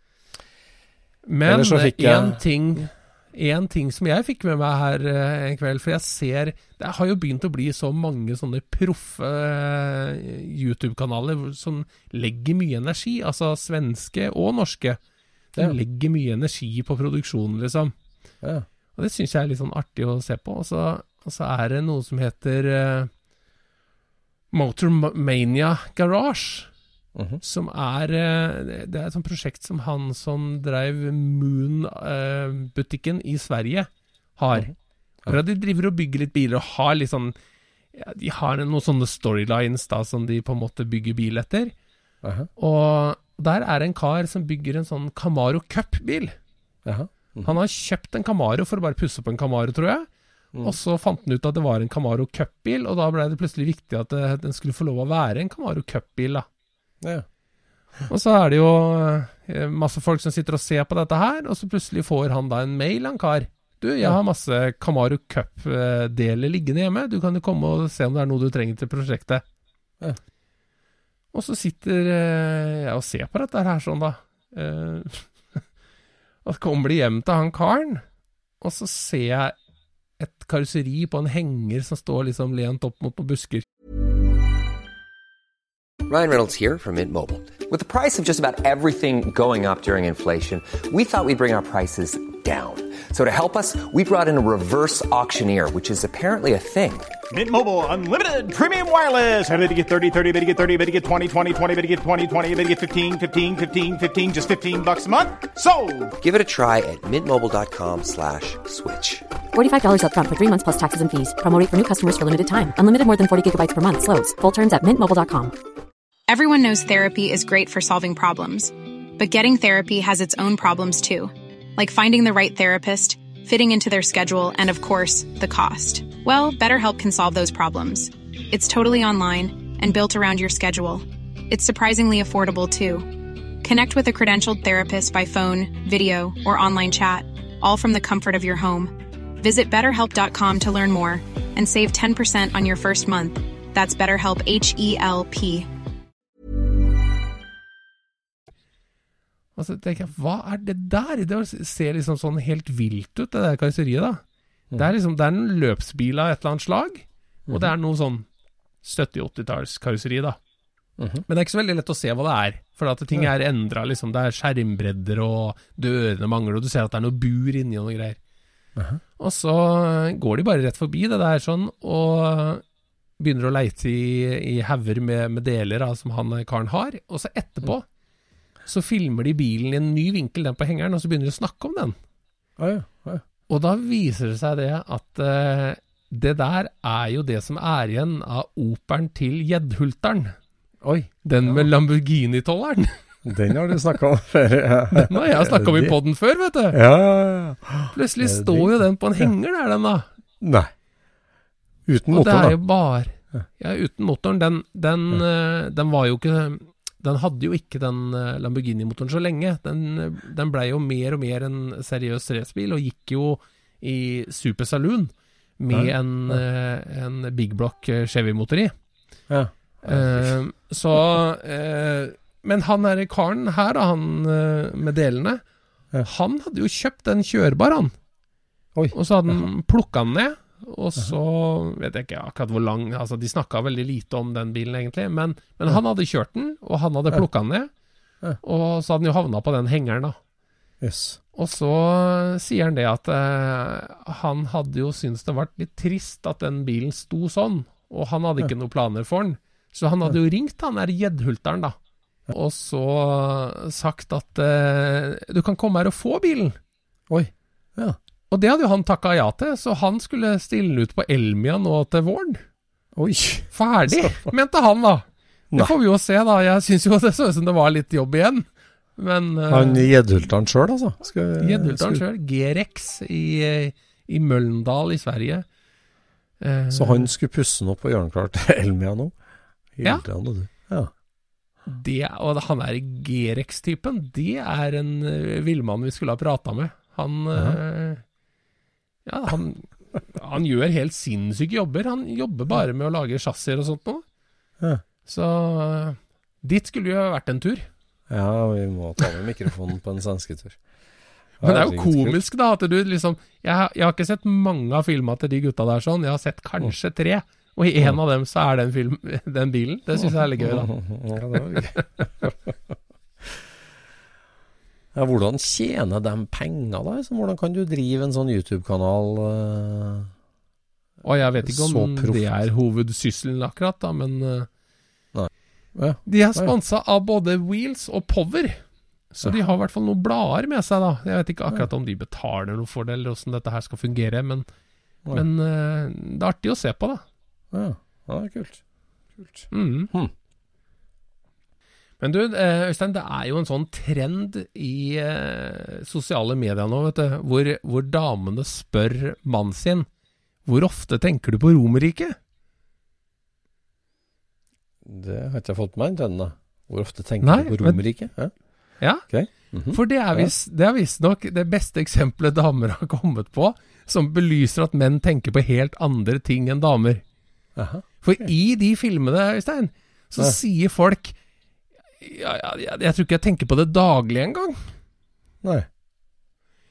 Men én ting en ting som jeg fikk med meg her uh, en kveld, for jeg ser Det har jo begynt å bli så mange sånne proffe uh, YouTube-kanaler som legger mye energi, altså svenske og norske. De ja. legger mye energi på produksjonen, liksom. Ja. Og det syns jeg er litt sånn artig å se på. Og så, og så er det noe som heter uh, Motormania Garage. Mm -hmm. Som er eh, Det er et sånt prosjekt som han som drev Moon-butikken i Sverige, har. Mm -hmm. ja. De driver og bygger litt biler og har litt sånn ja, De har noen sånne storylines da som de på en måte bygger bil etter. Uh -huh. Og der er det en kar som bygger en sånn Camaro Cup-bil. Uh -huh. mm. Han har kjøpt en Camaro for å bare pusse på en Camaro, tror jeg. Mm. Og så fant han ut at det var en Camaro Cup-bil, og da ble det plutselig viktig at den skulle få lov å være en Camaro Cup-bil. da. Ja. Og så er det jo eh, masse folk som sitter og ser på dette her, og så plutselig får han da en mail, han kar. Du, jeg har masse Camaro Cup-deler liggende hjemme, du kan jo komme og se om det er noe du trenger til prosjektet. Ja. Og så sitter eh, jeg og ser på dette her sånn, da. Eh, og så kommer de hjem til han karen, og så ser jeg et karosseri på en henger som står liksom lent opp mot noen busker. Ryan Reynolds here from Mint Mobile. With the price of just about everything going up during inflation, we thought we'd bring our prices down. So to help us, we brought in a reverse auctioneer, which is apparently a thing. Mint Mobile unlimited premium wireless. Ready to get 30, 30, bit to get 30, bit to get 20, 20, 20, bit to get 20, 20, bit to get 15, 15, 15, 15 just 15 bucks a month. So, Give it a try at mintmobile.com/switch. slash $45 up front for 3 months plus taxes and fees. Promo for new customers for limited time. Unlimited more than 40 gigabytes per month slows. Full terms at mintmobile.com. Everyone knows therapy is great for solving problems, but getting therapy has its own problems too, like finding the right therapist, fitting into their schedule, and of course, the cost. Well, BetterHelp can solve those problems. It's totally online and built around your schedule. It's surprisingly affordable too. Connect with a credentialed therapist by phone, video, or online chat, all from the comfort of your home. Visit betterhelp.com to learn more and save 10% on your first month. That's BetterHelp H E L P. Og så tenker jeg, hva er det der? Det ser liksom sånn helt vilt ut, det der karosseriet, da. Mm. Det er liksom, det er en løpsbil av et eller annet slag, og mm. det er noe sånn 70-80-tallskarosseri, da. Mm -hmm. Men det er ikke så veldig lett å se hva det er, for at ting er endra, liksom. Det er skjermbredder, og dørene mangler, og du ser at det er noe bur inni og noe greier. -huh. Og så går de bare rett forbi det der sånn, og begynner å leite i, i hauger med, med, deler da, som han karen har, og så etterpå mm så filmer de bilen i en ny vinkel, den på hengeren, og så begynner de å snakke om den. Ah, ja, ah, ja. Og da viser det seg det at uh, det der er jo det som er igjen av operen til Gjedhulteren. Oi. Den ja. med Lamborghini-tolleren. Den har du snakka om før. Ja. Den har jeg snakka om i poden før, vet du. Ja, ja, Plutselig står jo den på en henger der, den da. Nei. Uten motoren, da. Og det er jo bare Ja, uten motoren. Den, den, uh, den var jo ikke den hadde jo ikke den eh, Lamborghini-motoren så lenge. Den, den blei jo mer og mer en seriøs racerbil, og gikk jo i Super Saloon med ja, en, ja. Eh, en, Big Block eh, Chevy-motor i. Ja. Uh, så uh, Men han her karen her, han uh, med delene, han hadde jo kjøpt den kjørbar, han. Oi. Og så hadde han plukka den ned og så vet jeg ikke akkurat hvor lang altså De snakka veldig lite om den bilen, egentlig. Men, men han hadde kjørt den, og han hadde plukka den ned. Og så hadde han jo havna på den hengeren, da. Yes. Og så sier han det at eh, han hadde jo syntes det var litt trist at den bilen sto sånn, og han hadde ikke noen planer for den. Så han hadde jo ringt han der gjeddhulteren, da, og så sagt at eh, du kan komme her og få bilen. Oi, ja. Og det hadde jo han takka ja til, så han skulle stille ut på Elmia nå til våren. Oi. Ferdig, mente han da. Det får vi jo se, da. Jeg syns jo det så ut som det var litt jobb igjen. Men uh, Han Gjeddhulteren sjøl, altså? Gjeddhulteren sjøl. G-Rex i, i Møllendal i Sverige. Uh, Så han skulle pusse den opp og gjøre den klar til Elmia nå? Ja. Han. Ja. det, Og han er G-rex-typen, det er en uh, villmann vi skulle ha prata med. Han eh, Ja, han, han gjør helt sinnssyke jobber. Han jobber bare med å lage chassier og sånt noe. Ja. Så eh, dit skulle jo vært en tur. ja, vi må ta med mikrofonen på en svensketur. Men det er jo komisk, da, at du liksom jeg, jeg har ikke sett mange av filma til de gutta der sånn. Jeg har sett kanskje tre. Og i en av dem så er den, film, den bilen. Det syns jeg er litt gøy, da. Ja, det var gøy. ja, hvordan tjener de penger, da? liksom? Hvordan kan du drive en sånn YouTube-kanal? uh, Og jeg vet ikke om det er hovedsysselen akkurat, da, men eh, Ja. De er sponsa av både Wheels og Power. Så de har i hvert fall noen blader med seg, da. Jeg vet ikke akkurat om de betaler noe for det, eller åssen dette her skal fungere, men, men uh, det er artig å se på, da. Ja, ja det er kult. kult. Mm. Hmm. Men du, eh, Øystein, det er jo en sånn trend i eh, sosiale medier nå, vet du, hvor, hvor damene spør mannen sin hvor ofte tenker du på Romerriket? Det har ikke jeg fått med meg ennå. Hvor ofte tenker Nei, du på Romerriket? Romerike? Ja. Okay. Mm -hmm. for det er visstnok det er det beste eksempelet damer har kommet på, som belyser at menn tenker på helt andre ting enn damer. Aha. For i de filmene, Øystein, så Ja. sier folk ja, ja, jeg, Jeg tror ikke jeg tenker på det daglig engang. Nei.